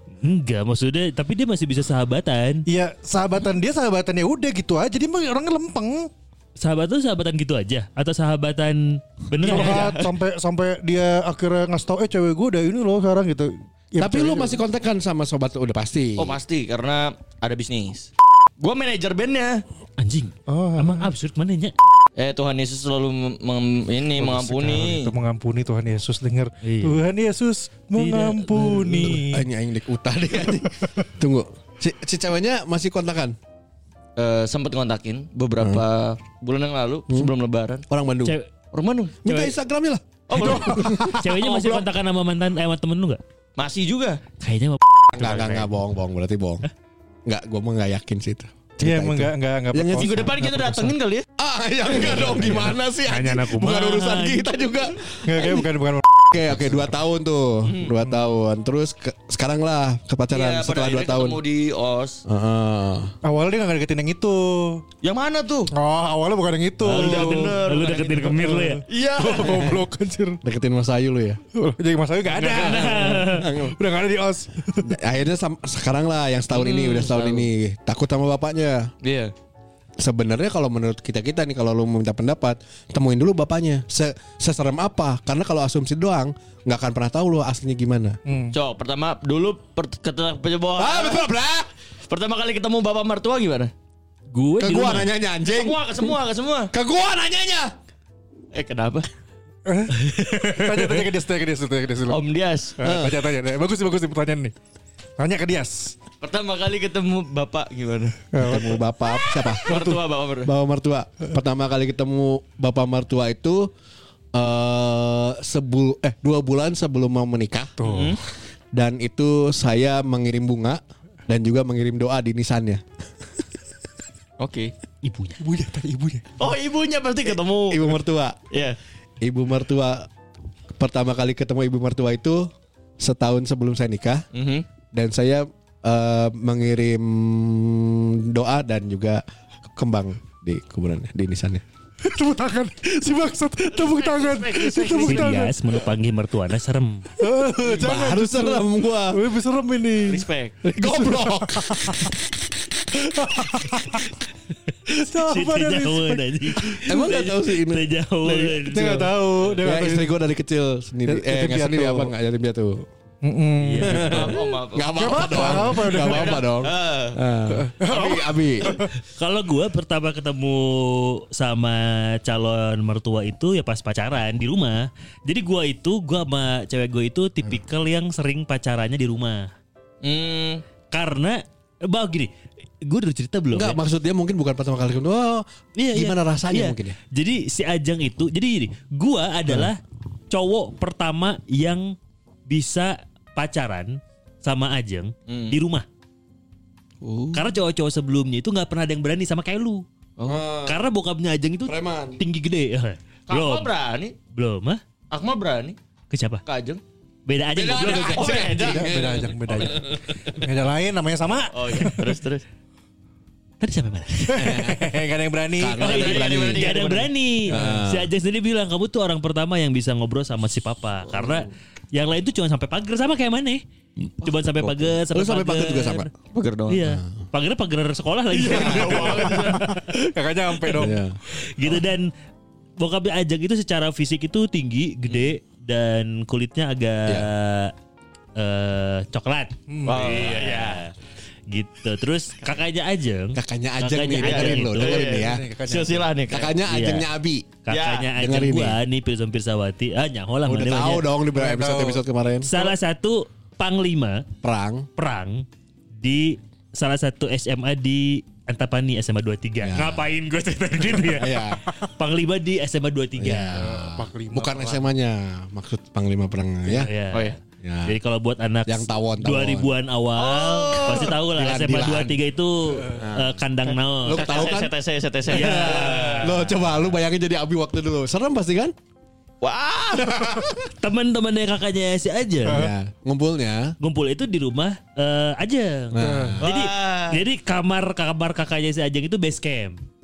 enggak maksudnya tapi dia masih bisa sahabatan. Iya sahabatan dia sahabatan ya udah gitu aja. Dia mah orangnya lempeng. Sahabatan sahabatan gitu aja atau sahabatan bener Iya. aja. Curhat sampai sampai dia akhirnya ngasih tau eh cewek gue udah ini loh sekarang gitu. Ya, Tapi lu cewek- masih kontekan sama sobat lu udah pasti. Oh, pasti karena ada bisnis. Gua manajer bandnya. Anjing. Oh, Emang absurd mana nya? Eh, Tuhan Yesus selalu mem- mem- ini mengampuni. Itu mengampuni Tuhan Yesus dengar. Iya. Tuhan Yesus mengampuni. Anjing aing dek utah deh. anjing. Tunggu. Si, si ceweknya masih kontakan Eh, sempat ngontakin beberapa bulan yang lalu sebelum lebaran. orang Bandung. Cewek Orang Bandung. Minta cewek- Instagramnya lah. Oh, belum. ceweknya masih kontakan sama mantan eh, sama temen lu enggak? Masih juga. Kayaknya sama Enggak, enggak, enggak bohong, bohong berarti bohong. Enggak, gua mah enggak yakin sih itu. Iya Cerita emang itu. enggak enggak Yang enggak. perkosa. Minggu depan kita datengin kali ya. Ah, ya enggak dong gimana sih? Tanya anjing? anak kumaha. Bukan urusan kita juga. Enggak kayak bukan bukan. Oke, oke, dua tahun tuh, dua tahun. Terus ke- sekarang lah ke Hmm. Iya, pacaran pada setelah dua akhirnya tahun. ketemu di OS. Heeh. Awalnya dia enggak deketin yang itu. Yang mana tuh? Oh, awalnya bukan yang itu. Udah bener. lu deketin kemir lu ya. Iya. Goblok anjir. Deketin Mas Ayu lu ya. Jadi Mas Ayu enggak ada. Udah enggak ada di OS. Hmm, Akhirnya sam- sekarang lah yang setahun ini udah setahun ini takut sama bapaknya. Iya. sebenarnya kalau menurut kita kita nih kalau lu minta pendapat temuin dulu bapaknya Se seserem apa karena kalau asumsi doang nggak akan pernah tahu lu aslinya gimana Cok, pertama dulu per, ketemu Hmm. ah betul bla pertama kali ketemu bapak mertua gimana? Gue ke di gua rumah. nanyanya anjing Semua, ke semua, ke semua. ke gua nanyanya Eh kenapa? Tanya tanya ke Dias, tanya ke Dias, tanya ke Dias dulu. Om Dias, Eh, Tanya tanya, tanya. bagus sih bagus sih pertanyaan nih. Tanya ke Dias. pertama kali ketemu bapak gimana? ketemu bapak siapa Mertua bapak mertua. bapak mertua pertama kali ketemu bapak mertua itu eh sebul eh dua bulan sebelum mau menikah Hmm. Tuh. dan itu saya mengirim bunga dan juga mengirim doa di nisannya Oke. ibunya. Ibunya tanya ibunya. Oh ibunya pasti ketemu. ibu mertua Iya. ibu mertua pertama kali ketemu ibu mertua itu setahun sebelum saya nikah Mhm. dan saya eh, mengirim doa dan juga kembang di kuburannya di nisannya. Tepuk tangan. Si maksud tepuk tangan. Si tepuk Si tangan. Dias menupangi mertuana serem. Eh, Jangan. Baru serem gua. Lebih serem ini. Respect. Iya. Goblok. Siapa dari Jauh anjing. Emang nggak tahu sih ini. Jauh. Dia nggak tahu. Dia Ya nggak tahu. istri gua dari kecil sendiri. Yatim Eh nggak piatu. sendiri apa nggak yatim piatu. Iya. Maaf, om, maaf. om. Nggak apa-apa Nggak dong. apa-apa, udah. Nggak apa-apa dong. Eh, Ah. Abi, Abi. Kalau gue pertama ketemu sama calon mertua itu ya pas pacaran di rumah. Jadi gue itu gue sama cewek gue itu tipikal yang sering pacarannya di rumah. hmm, Karena bah gini, gue udah cerita belum? Enggak ya? maksud dia mungkin bukan pertama kali ketemu. Oh, Iya, iya. gimana rasanya Iya. mungkin ya? Jadi si Ajang itu, jadi gini, gua adalah Hmm. cowok pertama yang bisa pacaran sama Ajeng Hmm. di rumah. Oh. Karena cowok-cowok sebelumnya itu nggak pernah ada yang berani sama kayak lu. Karena bokapnya Ajeng itu Preman. tinggi gede. Akmal belum, berani. belum, ah? Akmal berani. Ke siapa? Kajeng. Beda Ajeng. Beda goblok. Ajeng. Oh, beda Ajeng. iya. Beda, beda aja, beda aja. Beda lain namanya sama. Oh iya. Terus terus. Tadi sampai mana? Gak ada yang berani. Karena ada yang berani. Iya, Gak ada yang berani. Ah. Si Ajeng sendiri bilang kamu tuh orang pertama yang bisa ngobrol sama si papa. Karena yang lain tuh cuma sampai pagar sama kayak mana? Cuma sampai pagar, Lu sampai pagar juga sama? Oh, nah. Pagar doang. Iya. Pagarnya pagar sekolah lagi. Kakaknya sampai dong. Iya. gitu dan bokapnya Ajeng itu secara fisik itu tinggi, gede dan kulitnya agak Iya. eh, coklat. Hmm. Wah, Iya, iya. Gitu. Terus kakaknya Ajeng, Kakaknya Ajeng Kakaknya nih, dengerin Ajeng lo, itu. dengerin nih ya. Silsilah nih. Kak. Kakaknya Iya. Ajengnya Abi. kakaknya Ya, Ajeng dengerin gua nih Pirsan Pirsawati. Ah, nyaho lah Udah mana tahu banyak. dong di episode-episode kemarin. Salah satu panglima Perang. perang di salah satu SMA di Antapani SMA 23. Ya. Ngapain gue cerita gitu ya? Iya. Panglima di SMA 23. Iya. Bukan SMA-nya, maksud panglima perangnya ya. Ya. Oh iya. Ya. Jadi kalau buat anak Yang Oh. tawon, tawon. 2000-an awal pasti tahu lah Dilan, SMA dilan. 23 itu eh, kandang naon. Iya. Lu tahu kan? CTC CTC. Lo coba lu bayangin jadi Abi waktu dulu. Serem pasti kan? Wah. Teman-temannya kakaknya si Ajeng Iya. Ngumpulnya Ngumpul itu di rumah eh, Ajeng. Nah. Jadi Wah. jadi kamar kamar kakaknya si Ajeng itu base camp.